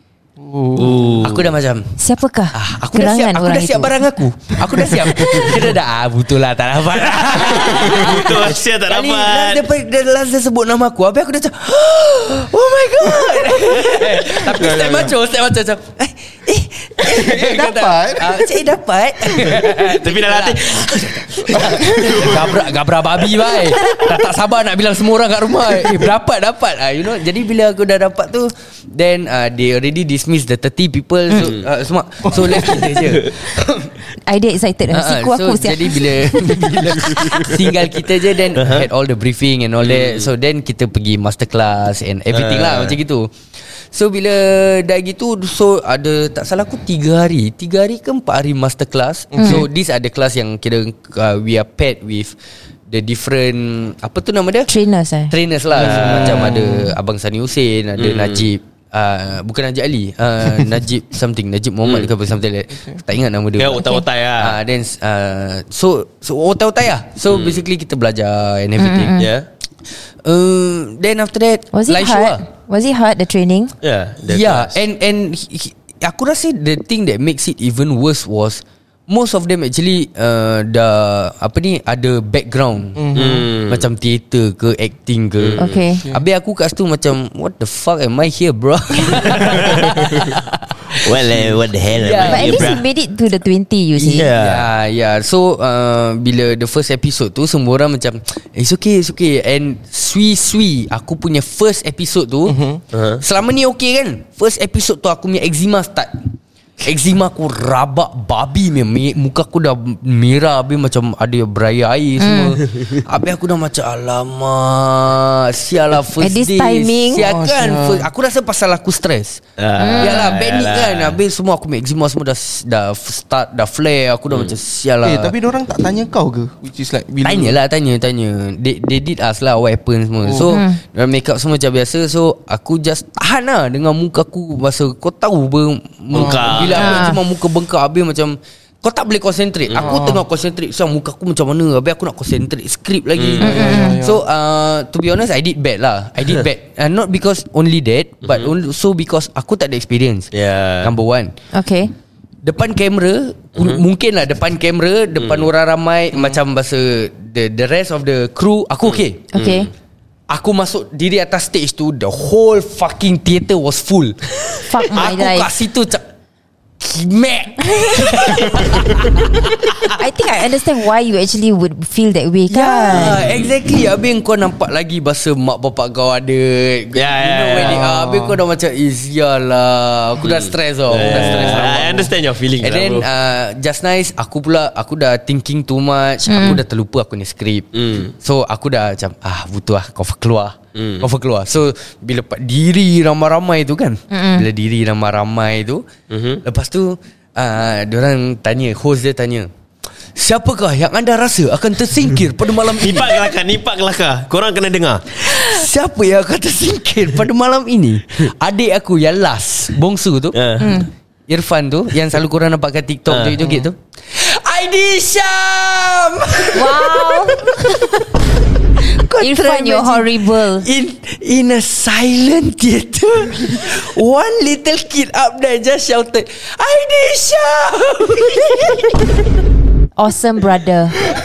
Ooh. Aku dah macam Siapakah? Ah, aku dah siap, aku dah siap barang aku. Aku dah siap. Kira dah ah betul lah tak dapat. Betul Asia tak Kali last dapat. lah dia, pe- dia last dia sebut nama aku Habis aku dah macam Oh my god Eh, Tapi step macho Step macho macam Eh Eh eh, kata, dapat. ah, Macam eh dapat Tapi lah. dalam hati Gabra Gabra babi bye Dah tak sabar nak bilang semua orang kat rumah Eh dapat dapat ah, You know Jadi bila aku dah dapat tu Then uh, They already dismiss the 30 people So uh, semua So left kita je Idea excited. Uh, Ah, ah, Siku so aku siap. Jadi bila, bila Tinggal kita je Then uh-huh. had all the briefing And all that So then kita pergi masterclass And everything Ah. lah Macam gitu So bila Dah gitu So ada Tak salah aku Tiga hari Tiga hari ke empat hari masterclass Hmm. So these are the class yang Kira uh, We are paired with The different Apa tu nama dia? Trainers eh? Trainers lah so, Macam ada Abang Sani Hussein Ada Najib uh, Bukan Najib Ali uh, Najib something Najib Muhammad ke apa Something like that Tak ingat nama dia Dia pula. otak-otak lah Ah, then uh, so so otai-otai lah. So basically kita belajar and everything. Yeah Uh, then after that Mm-hmm. Was it live show hard? Was it hard the training? Yeah Lah. Yeah, and and he, he, aku rasa the thing that makes it even worse was most of them actually uh, the apa ni ada background mm-hmm. macam theater ke acting ke. Okay. Habis aku kat situ macam what the fuck am I here bro? Well eh, what the hell Yeah. But at least you made it to the 20 you see. Yeah Yeah, yeah. So uh, bila the first episode tu semua orang macam "Eh, it's okay, it's okay. And sui sui aku punya first episode tu uh-huh. selama ni okay kan? First episode tu aku punya eczema start. Eczema aku rabak babi punya. Me- Muka aku dah merah Habis macam ada beraya Hmm. air semua Habis aku dah macam Alamak Sial lah first At this day timing. Sial Oh, kan sial. first, Aku rasa pasal aku stres Ah, Yalah bad ni yalah. kan Habis semua aku punya eczema semua dah, dah start Dah flare Aku dah macam sial lah Eh tapi orang tak tanya kau ke Which is like bila Tanya lah tanya tanya they, they did ask lah What Oh. happened semua So hmm. Make up semua macam biasa So aku just Tahan lah Dengan muka aku Masa kau tahu ber, Bengkak. Bila aku Ah. cuma muka bengkak Habis macam kau tak boleh concentrate Hmm. Aku tengah concentrate Siang muka aku macam mana Habis aku nak concentrate Script Hmm. lagi Ya, So uh, To be honest I did bad lah I did bad uh, Not because only that But Hmm. only, so because Aku tak ada experience Ya. Yeah. Number one Okay Hmm. depan kamera mm-hmm. mungkin lah depan kamera depan mm. orang ramai mm. macam bahasa the the rest of the crew aku okay Okay aku masuk diri atas stage tu the whole fucking theater was full Fuck aku my kat life situ cak Kimek I think I understand why you actually would feel that way kan Yeah, Ya, exactly Habis kau nampak lagi Bahasa mak bapak kau ada yeah, You know yeah, when yeah. they are Habis kau dah macam Izialah Aku dah stress tau Ya, Aku dah stress Yeah, rabak. Eh, I understand your feelings And lah, then bro. uh, Just nice Aku pula Aku dah thinking too much Aku dah terlupa Aku ni skrip Hmm. So aku dah macam Ah butuh lah Cover keluar Cover keluar So Bila pa- diri ramai-ramai tu kan Bila diri ramai-ramai tu Mhm. Lepas tu uh, Diorang tanya Host dia tanya Siapakah yang anda rasa akan tersingkir pada malam ini? Nipak kelakar Nipak kelakar Korang kena dengar Siapa yang akan tersingkir pada malam ini? Adik aku yang last, bongsu tu. Ah. Irfan tu yang selalu korang nampak kat TikTok Ah. joget-joget tu. Aidi Syam. Wow Kau try Irfan imagine. you're horrible In in a silent theater One little kid up there Just shouted Aidi Syam Awesome brother